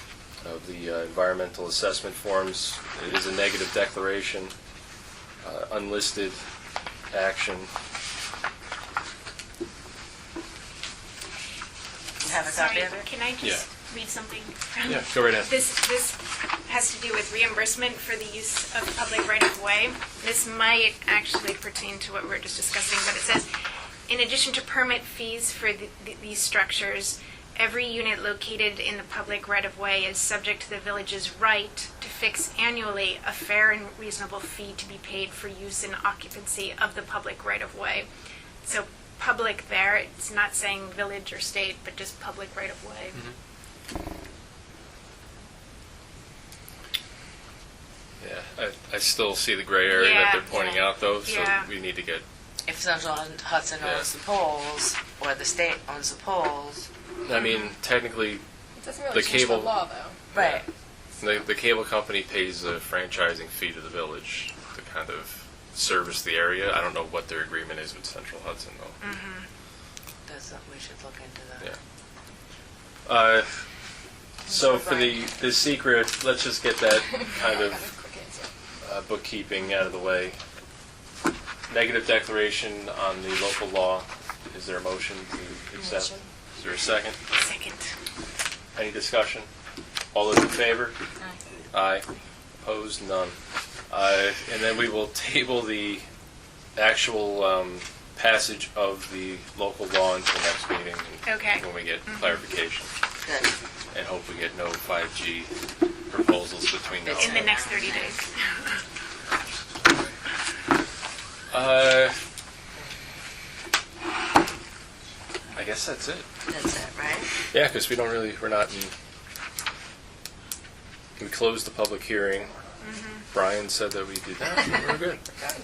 of the uh, environmental assessment forms. It is a negative declaration, uh, unlisted action. You have a copy Sorry, of it? can I Yeah. just read something? from- Yeah, go right ahead. This, this has to do with reimbursement for the use of public right-of-way. This might actually pertain to what we we're just discussing, but it says, in addition to permit fees for the- the- these structures, every unit located in the public right-of-way is subject to the village's right to fix annually a fair and reasonable fee to be paid for use and occupancy of the public right-of-way. So public there, it's not saying village or state, but just public right of way. Yeah, I, I still see the gray area that Yeah, they're pointing yeah. out, though, so Yeah. we need to get, If Central Hudson owns the poles, or the state owns the poles, I mean, technically, It doesn't really The change cable- the law, though. right, the, the cable company pays a franchising fee to the village to kind of service the area. I don't know what their agreement is with Central Hudson, though. Mm. that's, we should look into Yeah. that. Uh, So for the, the secret, let's just get that kind That was of a quick answer. uh, bookkeeping out of the way. Negative declaration on the local law. Is there a motion to accept? Motion. Is there a second? Second. Any discussion? All those in favor? Aye. Opposed? None. Uh, And then we will table the actual um, passage of the local law until next meeting. Okay. Mm-hmm. When we get clarification. Good. and hope we get no 5G proposals between now In and the then. next 30 days. Uh, I guess that's it. That's it, right? Yeah, because we don't really, we're not in, we closed the public hearing. Mm-hmm. Brian said that we did that, we're good.